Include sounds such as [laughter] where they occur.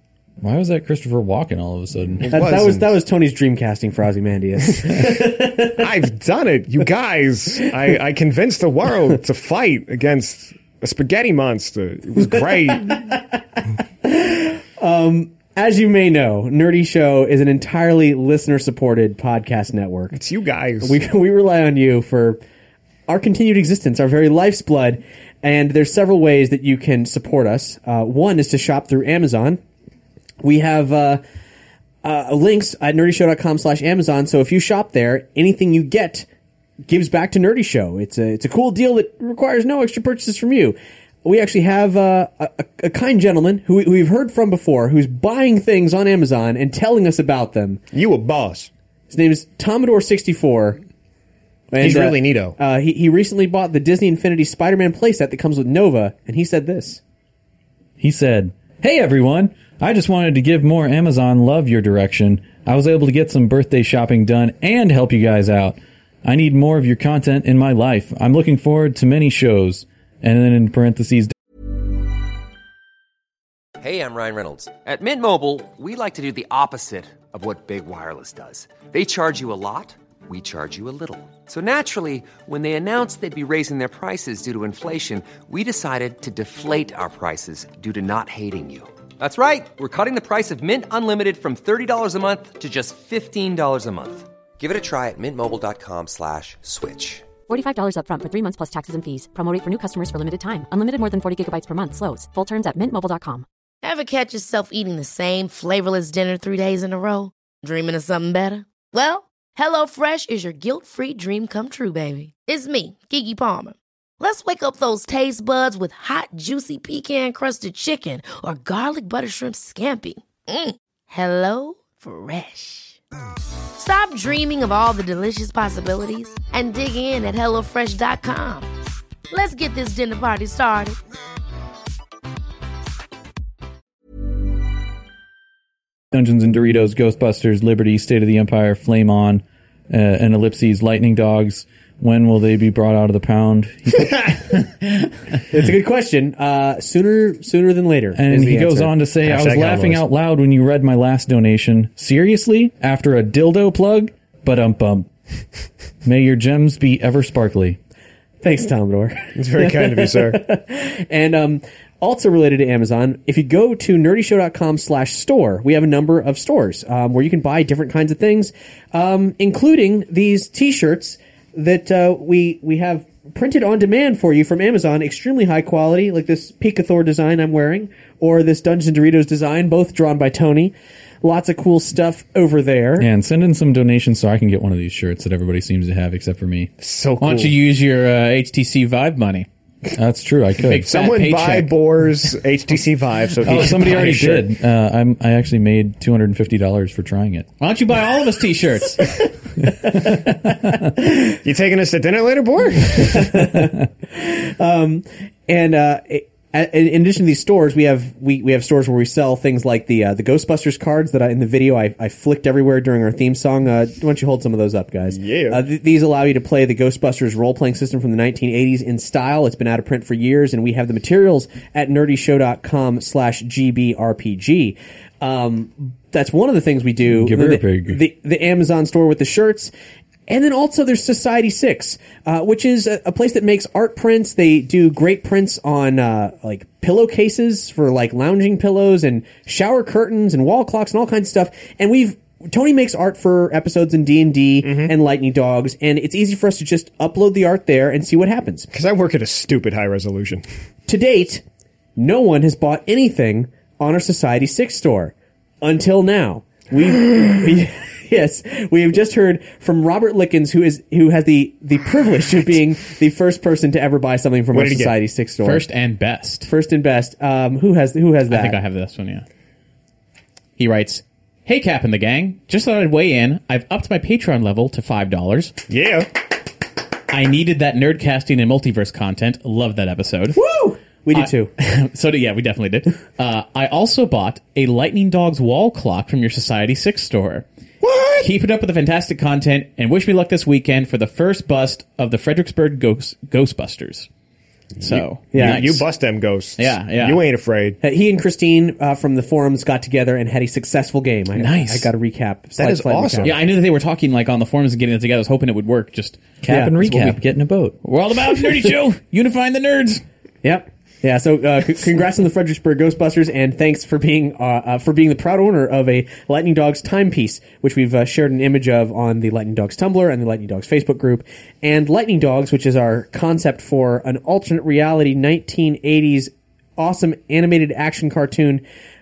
Why was that Christopher Walken all of a sudden? that, that was wasn't. that was Tony's dream casting for [laughs] Ozymandias. I've done it, you guys. I, I convinced the world to fight against a spaghetti monster. It was great. As you may know, Nerdy Show is an entirely listener-supported podcast network. it's you guys. We [laughs] we rely on you for our continued existence, our very life's blood. And there's several ways that you can support us. Uh, one is to shop through Amazon. We have. Uh, uh, links at nerdyshow.com slash Amazon. So if you shop there, anything you get gives back to Nerdy Show. It's a, it's a cool deal that requires no extra purchases from you. We actually have uh, a, a, a kind gentleman who, we- who we've heard from before who's buying things on Amazon and telling us about them. you a boss. His name is Tomador64. And, He's really neato. Uh, he, he recently bought the Disney Infinity Spider Man playset that comes with Nova, and he said this. He said, Hey everyone, I just wanted to give more Amazon love your direction. I was able to get some birthday shopping done and help you guys out. I need more of your content in my life. I'm looking forward to many shows. And then in parentheses, Hey, I'm Ryan Reynolds. At Mint Mobile, we like to do the opposite of what Big Wireless does. They charge you a lot, we charge you a little. So naturally, when they announced they'd be raising their prices due to inflation, we decided to deflate our prices due to not hating you. That's right. We're cutting the price of Mint Unlimited from $30 a month to just $15 a month. Give it a try at mintmobile.com slash switch. $45 upfront for three months plus taxes and fees. Promo rate for new customers for limited time. Unlimited more than 40 gigabytes per month. Slows. Full terms at mintmobile.com. Ever catch yourself eating the same flavorless dinner three days in a row? Dreaming of something better? Well, HelloFresh is your guilt free dream come true, baby. It's me, Gigi Palmer. Let's wake up those taste buds with hot, juicy pecan crusted chicken or garlic butter shrimp scampi. Mm. Hello Fresh. Stop dreaming of all the delicious possibilities and dig in at HelloFresh.com. Let's get this dinner party started. Dungeons and Doritos, Ghostbusters, Liberty, State of the Empire, Flame On, uh, and Ellipses, Lightning Dogs. When will they be brought out of the pound? He- It's a good question. Uh, sooner sooner than later. And is the he goes answer. on to say, I was Hashtag laughing Cowboys. out loud when you read my last donation. Seriously? After a dildo plug? But um bump. May your gems be ever sparkly. Thanks, [laughs] Tomador. It's very kind of you, sir. And um, also related to Amazon, if you go to nerdyshow.com slash store, we have a number of stores um, where you can buy different kinds of things, um, including these t-shirts that uh, we, we have printed on demand for you from Amazon, extremely high quality, like this Picathor design I'm wearing, or this Dungeon Doritos design, both drawn by Tony. Lots of cool stuff over there. And send in some donations so I can get one of these shirts that everybody seems to have except for me. So Why cool. don't you use your uh, HTC Vibe money? That's true. I could. Big Someone Fat buy paycheck. Boar's HTC Vive. So he Oh, can somebody buy a already shirt. did. Uh, I'm, I actually made two hundred and fifty dollars for trying it. Why don't you buy all of us T-shirts? You taking us to dinner later, Boar? [laughs] And uh, i- a- in addition to these stores, we have we, we have stores where we sell things like the uh, the Ghostbusters cards that I, in the video I, I flicked everywhere during our theme song. Uh, why don't you hold some of those up, guys? Yeah. Uh, th- these allow you to play the Ghostbusters role playing system from the 1980s in style. It's been out of print for years, and we have the materials at nerdyshow.com/gbrpg. Um, that's one of the things we do. Give the, her a pig. the the Amazon store with the shirts. And then also there's Society Six, uh, which is a, a place that makes art prints. They do great prints on uh, like pillowcases for like lounging pillows and shower curtains and wall clocks and all kinds of stuff. And we've Tony makes art for episodes in D and D and Lightning Dogs, and it's easy for us to just upload the art there and see what happens. Because I work at a stupid high resolution. To date, no one has bought anything on our Society 6 store until now. We've, we [laughs] yes, we have just heard from Robert Lickens, who is who has the the privilege of being the first person to ever buy something from Way our to get- Society 6 store. First and best. First and best. Um, who has who has that? I think I have this one, yeah. He writes, Hey Cap and the gang, just thought I'd weigh in. I've upped my Patreon level to $5. Yeah. I needed that nerdcasting and multiverse content. Love that episode. Woo! We do too. [laughs] so did, yeah, we definitely did. Uh, I also bought a Lightning Dogs wall clock from your Society Six store. What? Keep it up with the fantastic content, and wish me luck this weekend for the first bust of the Fredericksburg Ghost, Ghostbusters. So yeah, You bust them ghosts. Yeah, yeah. You ain't afraid. Uh, he and Christine uh, from the forums got together and had a successful game. I, Nice. I, got a recap. Slight- is slight awesome. recap. yeah, I knew that they were talking like on the forums and getting it together. I was hoping it would work. Just Cap and that's what recap. we- Get in a boat. We're all about nerdy [laughs] Joe, unifying the nerds. Yep. Yeah. So, uh, c- congrats on the Fredericksburg Ghostbusters, and thanks for being uh, uh, for being the proud owner of a Lightning Dogs timepiece, which we've uh, shared an image of on the Lightning Dogs Tumblr and the Lightning Dogs Facebook group, and Lightning Dogs, which is our concept for an alternate reality 1980s awesome animated action cartoon.